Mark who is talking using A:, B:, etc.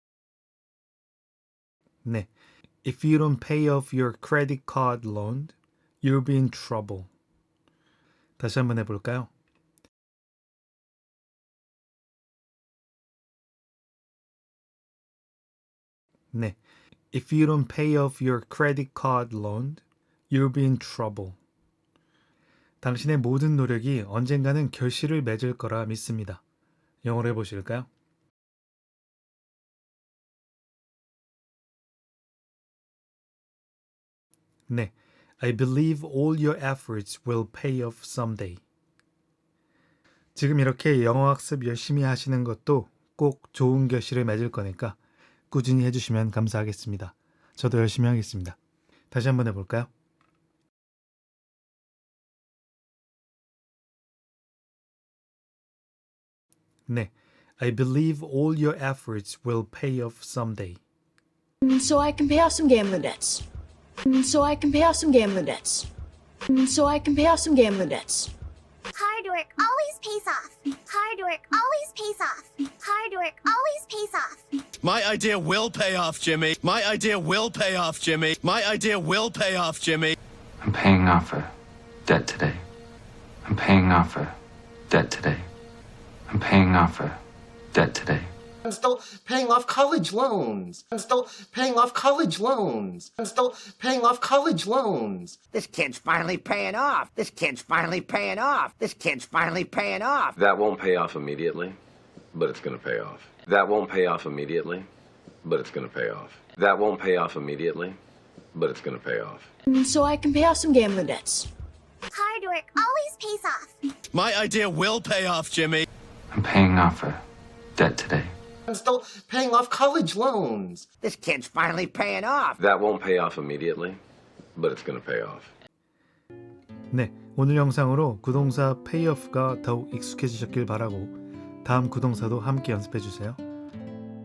A: 네. If you don't pay off your credit card loan, you'll be in trouble. 다시 한번 해볼까요? 네. If you don't pay off your credit card loan, you'll be in trouble. 당신의 모든 노력이 언젠가는 결실을 맺을 거라 믿습니다. 영어로 해보실까요? 네. I believe all your efforts will pay off someday. 지금 이렇게 영어 학습 열심히 하시는 것도 꼭 좋은 결실을 맺을 거니까 꾸준히 해주시면 감사하겠습니다. 저도 열심히 하겠습니다. 다시 한번 해볼까요? 네. I believe all your efforts will pay off someday.
B: Mm, so I can pay off some gambling debts. Mm, so I can pay off some gambling debts. Mm, so I can pay off some gambling debts.
C: Hard work always pays off. Hard work always pays off. Hard work always pays off.
D: My idea will pay off, Jimmy. My idea will pay off, Jimmy. My idea will pay off, Jimmy.
E: I'm paying off a debt today. I'm paying off a debt today. I'm paying off a debt today.
F: I'm still paying off college loans. I'm still paying off college loans. I'm still paying off college loans.
G: This kid's finally paying off. This kid's finally paying off. This kid's finally paying off.
H: That won't pay off immediately, but it's going to pay off. That won't pay off immediately, but it's going to pay off. That won't pay off immediately, but it's going to pay off.
B: Mm, so I can pay off some gambling debts.
C: Hard work always pays off.
D: My idea will pay off, Jimmy.
E: I'm paying off a debt today.
F: I'm still paying off college loans.
G: This kid's finally paying off.
H: That won't pay off immediately, but it's going to pay off.
A: 네, 오늘 영상으로 구동사 페이오프가 더욱 익숙해지셨길 바라고 다음 구동사도 함께 연습해 주세요.